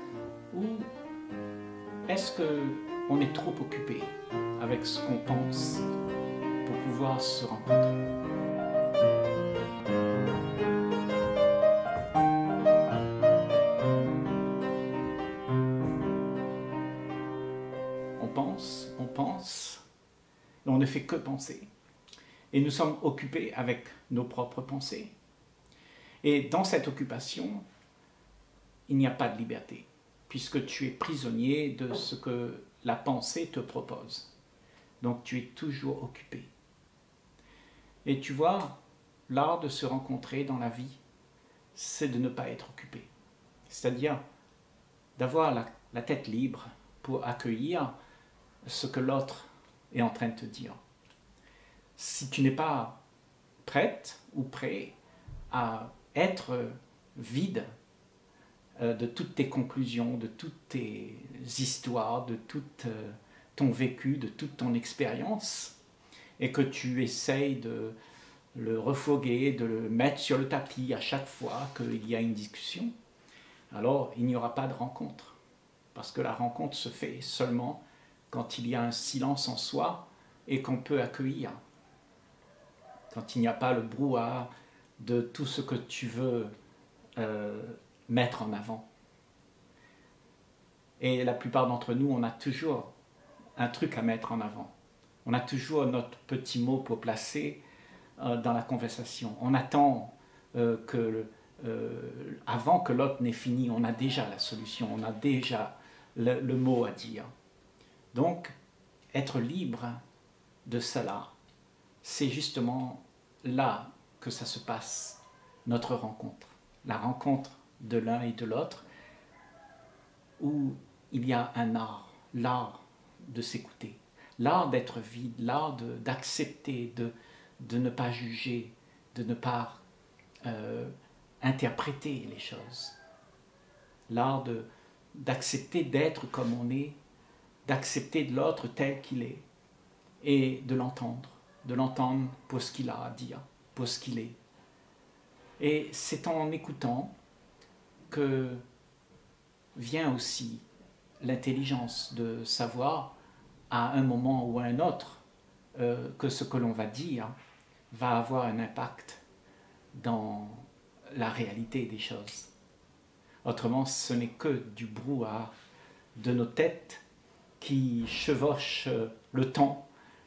ou est-ce qu'on est trop occupé avec ce qu'on pense pour pouvoir se rencontrer? On pense, on pense, on ne fait que penser. Et nous sommes occupés avec nos propres pensées. Et dans cette occupation, il n'y a pas de liberté, puisque tu es prisonnier de ce que la pensée te propose. Donc tu es toujours occupé. Et tu vois, l'art de se rencontrer dans la vie, c'est de ne pas être occupé. C'est-à-dire d'avoir la, tête libre pour accueillir ce que l'autre est en train de te dire. Si tu n'es pas prête ou prêt à être vide euh, de toutes tes conclusions, de toutes tes histoires, de tout euh, ton vécu, de toute ton expérience, et que tu essayes de le refoguer, de le mettre sur le tapis à chaque fois qu'il y a une discussion, alors il n'y aura pas de rencontre. Parce que la rencontre se fait seulement quand il y a un silence en soi et qu'on peut accueillir. Quand il n'y a pas le brouhaha de tout ce que tu veux euh, mettre en avant. Et la plupart d'entre nous, on a toujours un truc à mettre en avant. On a toujours notre petit mot pour placer euh, dans la conversation. On attend euh, que, avant que l'autre n'ait fini, on a déjà la solution, on a déjà le mot à dire. Donc, être libre de cela, c'est justement là que ça se passe, notre rencontre, la rencontre de l'un et de l'autre, où il y a un art, l'art de s'écouter, l'art d'être vide, l'art d'accepter, de, ne pas juger, de ne pas euh, interpréter les choses, l'art d'accepter d'être comme on est, d'accepter de l'autre tel qu'il est, et de l'entendre, de l'entendre pour ce qu'il a à dire, ce qu'il est. Et c'est en écoutant que vient aussi l'intelligence de savoir à un moment ou à un autre euh, que ce que l'on va dire va avoir un impact dans la réalité des choses. Autrement, ce n'est que du brouhaha de nos têtes qui chevauche le temps